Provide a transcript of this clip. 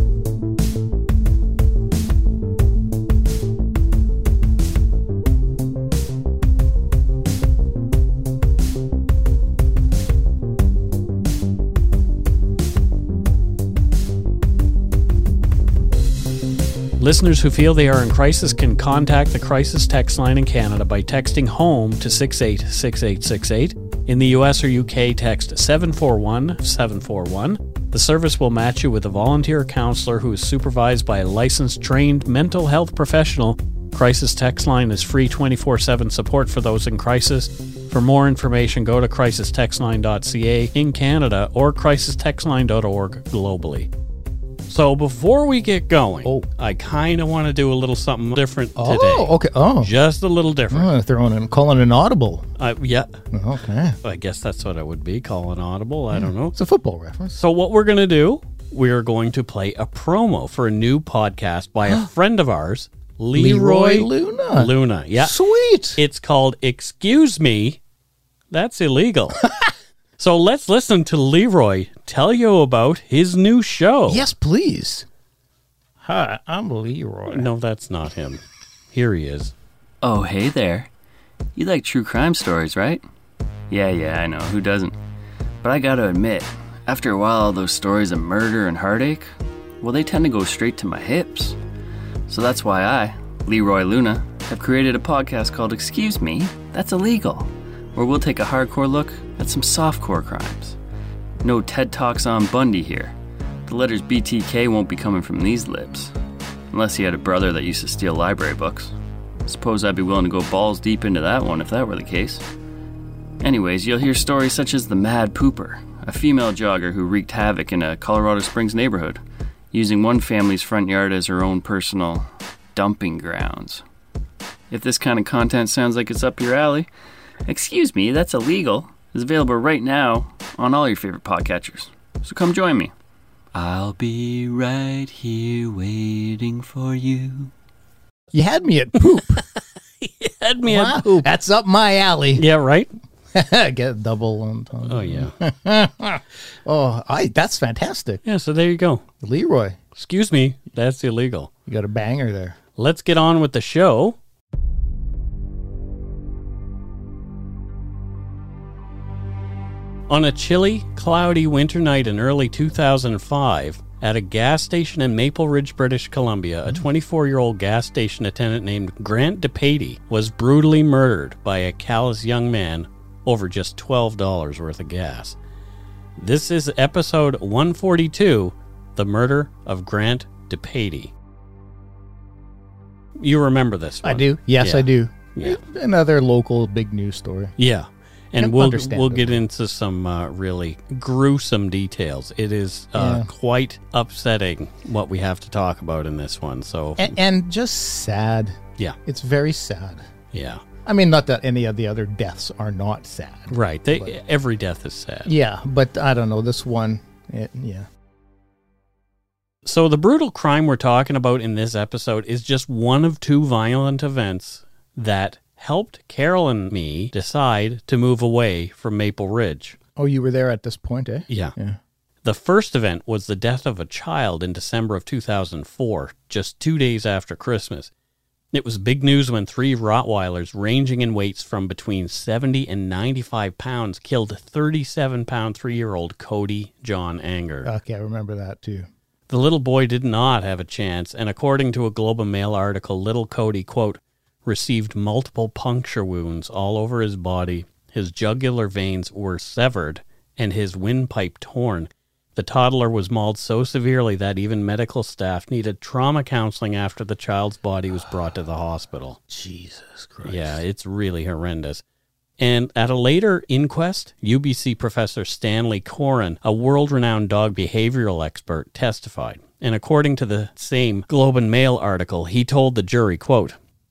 Listeners who feel they are in crisis can contact the crisis text line in Canada by texting HOME to 686868. In the US or UK, text 741 741. The service will match you with a volunteer counselor who is supervised by a licensed, trained mental health professional. Crisis text line is free 24 7 support for those in crisis. For more information, go to crisistextline.ca in Canada or crisistextline.org globally. So before we get going, Oh. I kind of want to do a little something different oh, today. Oh, okay. Oh. Just a little different. Oh, throwing in calling an audible. Uh, yeah, Okay. I guess that's what I would be calling audible. I don't know. It's a football reference. So what we're going to do, we're going to play a promo for a new podcast by a friend of ours, Leroy, Leroy Luna. Luna. Yeah. Sweet. It's called Excuse Me. That's illegal. so let's listen to Leroy tell you about his new show. Yes, please. Hi, I'm Leroy. No, that's not him. Here he is. Oh, hey there. You like true crime stories, right? Yeah, yeah, I know. Who doesn't? But I gotta admit, after a while, all those stories of murder and heartache, well, they tend to go straight to my hips. So that's why I, Leroy Luna, have created a podcast called Excuse Me, That's Illegal, where we'll take a hardcore look at some softcore crimes. No TED Talks on Bundy here. The letters BTK won't be coming from these lips. Unless he had a brother that used to steal library books. Suppose I'd be willing to go balls deep into that one if that were the case. Anyways, you'll hear stories such as the Mad Pooper, a female jogger who wreaked havoc in a Colorado Springs neighborhood, using one family's front yard as her own personal dumping grounds. If this kind of content sounds like it's up your alley, excuse me, that's illegal, is available right now on all your favorite podcatchers. So come join me. I'll be right here waiting for you. You had me at poop. You had me at poop. That's up my alley. Yeah, right? Get a double on top. Oh, yeah. Oh, I that's fantastic. Yeah, so there you go. Leroy, Excuse me, that's illegal. you got a banger there. Let's get on with the show. On a chilly, cloudy winter night in early 2005, At a gas station in Maple Ridge, British Columbia, a hmm. 24 year old gas station attendant named Grant DePatie was brutally murdered by a callous young man over just $12 worth of gas. This is episode 142 The Murder of Grant DePatie. You remember this one? I do. Yes, Yeah. I do. Yeah. Another local big news story. Yeah. And Yep, we'll we'll get into some uh, really gruesome details. It is uh, Yeah. quite upsetting what we have to talk about in this one. So And, and just sad. yeah, It's very sad. yeah, I mean, not that any of the other deaths are not sad. right. They every death is sad. Yeah, but I don't know. This one, it, yeah. So the brutal crime we're talking about in this episode is just one of two violent events that helped Carol and me decide to move away from Maple Ridge. Oh, you were there at this point, eh? Yeah. Yeah. The first event was the death of a child in December of 2004, just two days after Christmas. It was big news when three Rottweilers, ranging in weights from between 70 and 95 pounds, killed 37 pound three year old Cody John Anger. Okay, I remember that too. The little boy did not have a chance, and according to a Globe and Mail article, little Cody, quote, received multiple puncture wounds all over his body. His jugular veins were severed and his windpipe torn. The toddler was mauled so severely that even medical staff needed trauma counseling after the child's body was brought to the hospital. Jesus Christ. Yeah, it's really horrendous. And at a later inquest, UBC professor Stanley Coren, a world renowned dog behavioral expert, testified. And according to the same Globe and Mail article, he told the jury, quote,